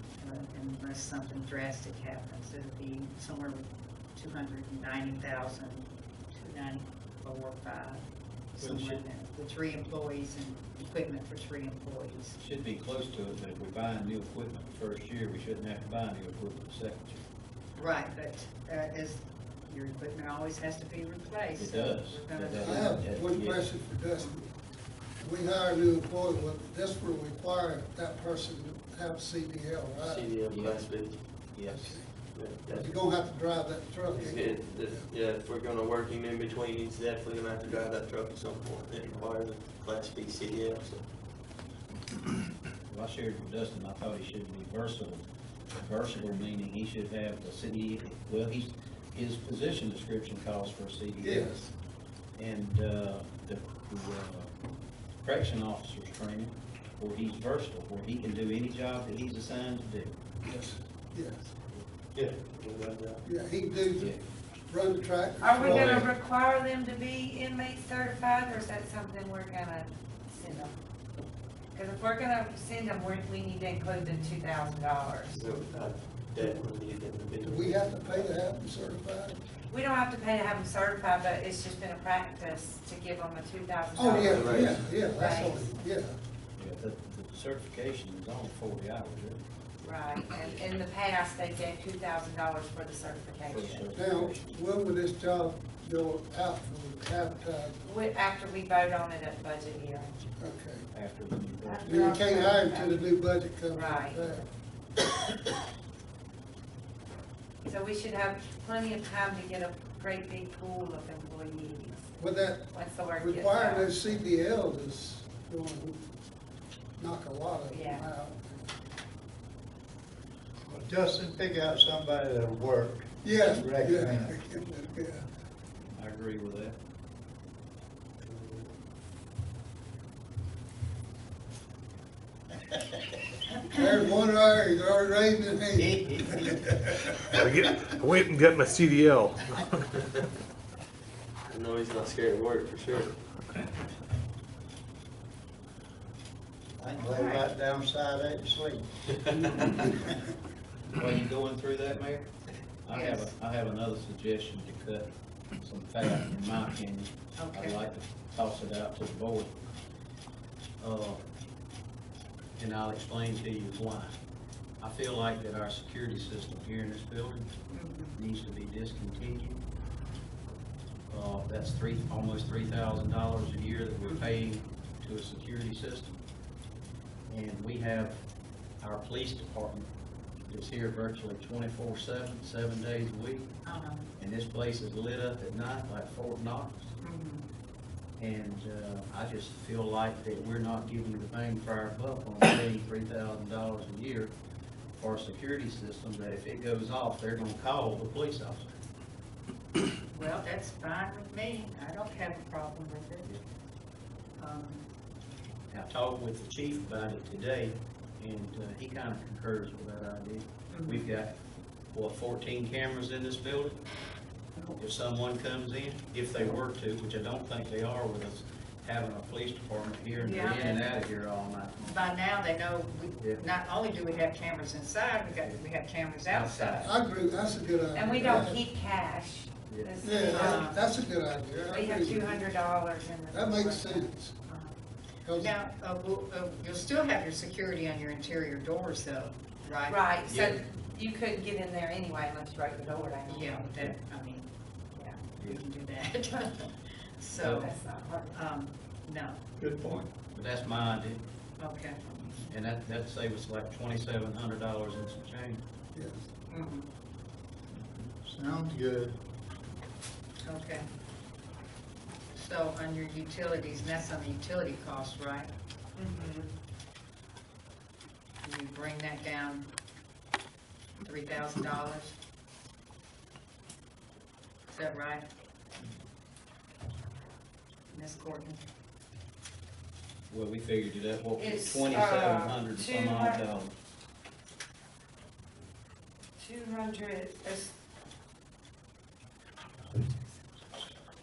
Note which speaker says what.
Speaker 1: uh, unless something drastic happens. It'd be somewhere two hundred and ninety thousand, two ninety-four, five, somewhere in there. The three employees and equipment for three employees.
Speaker 2: Should be close to it, but if we're buying new equipment the first year, we shouldn't have to buy new equipment the second year.
Speaker 1: Right, but uh, as, your equipment always has to be replaced.
Speaker 2: It
Speaker 1: so
Speaker 2: does.
Speaker 1: we're gonna-
Speaker 2: It does.
Speaker 3: I have one question for Dustin. We hire a new employee, will this will require that person to have CDL, right?
Speaker 4: CDL class B.
Speaker 2: Yes.
Speaker 4: Yeah, that's-
Speaker 3: You're gonna have to drive that truck.
Speaker 4: it's good. That's- Yeah, if we're gonna work him in between, he's definitely gonna have to drive that truck at some point. It requires a class B CDL, so.
Speaker 2: Well, I shared with Dustin, I thought he should be versatile. Versatile meaning he should have the city, well, he's, his position description calls for a CDL.
Speaker 3: Yes.
Speaker 2: And, uh, the, the uh, correction officer's training, where he's versatile, where he can do any job that he's assigned to do.
Speaker 3: Yes. Yes,
Speaker 4: Yeah. we'll drive that.
Speaker 3: yeah, he can do, run the track.
Speaker 5: Are we
Speaker 2: Well,
Speaker 5: gonna
Speaker 2: yeah.
Speaker 5: require them to be inmate certified, or is that something we're gonna send them? Cause if we're gonna send them, we, we need to include the two thousand dollars.
Speaker 4: So I definitely need them to be.
Speaker 3: Do we have to pay to have them certified?
Speaker 5: We don't have to pay to have them certified, but it's just been a practice to give them a two thousand
Speaker 3: Oh,
Speaker 5: dollars.
Speaker 3: yeah,
Speaker 4: Right.
Speaker 3: yeah, yeah, that's
Speaker 5: Right.
Speaker 3: all, yeah.
Speaker 2: Yeah, The, the certification is only forty hours, isn't
Speaker 5: Right, and in the past, they gave two thousand dollars for the
Speaker 2: it? For the
Speaker 5: certification.
Speaker 3: Now,
Speaker 2: certification.
Speaker 3: when will this job go out for advertising?
Speaker 5: We, after we vote on it at budget hearing.
Speaker 3: Okay.
Speaker 2: After the new budget.
Speaker 3: You can't hire him till the new budget comes.
Speaker 5: Right. So we should have plenty of time to get a great big pool of employees
Speaker 3: With that
Speaker 5: once the word gets out.
Speaker 3: Requiring those CDLs is going to knock a lot of them
Speaker 5: Yeah.
Speaker 3: out.
Speaker 6: Well, Justin, pick out somebody that'll work.
Speaker 3: Yes.
Speaker 6: Recommend.
Speaker 3: yeah.
Speaker 2: I agree with that.
Speaker 3: There's one there, he's already raising his hand.
Speaker 7: I get, I went and got my CDL.
Speaker 4: I know he's not scared of work, for sure.
Speaker 6: I can lay right down side eight and sleep.
Speaker 2: While you going through that, Mayor? I have,
Speaker 1: Yes.
Speaker 2: a I have another suggestion to cut some fat, in my opinion. I'd
Speaker 1: Okay.
Speaker 2: like to toss it out to the board. Uh, And I'll explain to you why. I feel like that our security system here in this building
Speaker 5: Mm-hmm.
Speaker 2: needs to be discontinued. Uh, That's three, almost three thousand dollars a year that we're paying to a security system. And we have our police department is here virtually twenty-four seven, seven days a week.
Speaker 1: Uh-huh.
Speaker 2: And this place is lit up at night like Fort Knox.
Speaker 1: Mhm.
Speaker 5: Mm-hmm.
Speaker 2: And uh, I just feel like that we're not giving the bang for our buck on paying three thousand dollars a year for a security system that if it goes off, they're gonna call the police officer.
Speaker 1: Well, that's fine with me. I don't have a problem with it. Um,
Speaker 2: And I talked with the chief about it today, and uh, he kind of concurs with that idea. We've got, what, fourteen cameras in this building? If someone comes in, if they were to, which I don't think they are with us having a police department here and they're in and out of here all night.
Speaker 5: mm-hmm.
Speaker 1: By now, they know, we,
Speaker 2: Yeah.
Speaker 1: not only do we have cameras inside, we got, we have cameras outside.
Speaker 3: I agree, that's a good idea.
Speaker 5: And we don't keep cash.
Speaker 2: Yeah.
Speaker 5: This
Speaker 3: uh, Yeah,
Speaker 5: is, uh,
Speaker 3: that- that's a good idea. I
Speaker 5: We have
Speaker 3: agree.
Speaker 5: two hundred dollars in the.
Speaker 3: That makes sense.
Speaker 5: Uh-huh.
Speaker 3: 'Cause-
Speaker 1: Now, uh, we'll- uh, you'll still have your security on your interior doors though, right?
Speaker 5: Right, so
Speaker 2: Yeah.
Speaker 5: you couldn't get in there anyway unless you broke the door down.
Speaker 1: Yeah, that, I mean, yeah, we can do that.
Speaker 2: Oh.
Speaker 5: So
Speaker 1: So,
Speaker 5: that's not hard.
Speaker 1: um, no,
Speaker 6: Good point.
Speaker 2: But that's my idea,
Speaker 1: okay.
Speaker 2: and that, that'd save us like twenty-seven hundred dollars and some change.
Speaker 3: Yes.
Speaker 1: Mhm.
Speaker 6: Sounds good.
Speaker 1: Okay. So on your utilities, and that's on the utility cost, right? Can you bring that down three thousand dollars? Is that right? Ms. Courtney?
Speaker 2: Well, we figured it out, what,
Speaker 5: It's, uh,
Speaker 2: twenty-seven hundred some odd
Speaker 5: 200
Speaker 2: dollars.
Speaker 5: Two hundred, it's.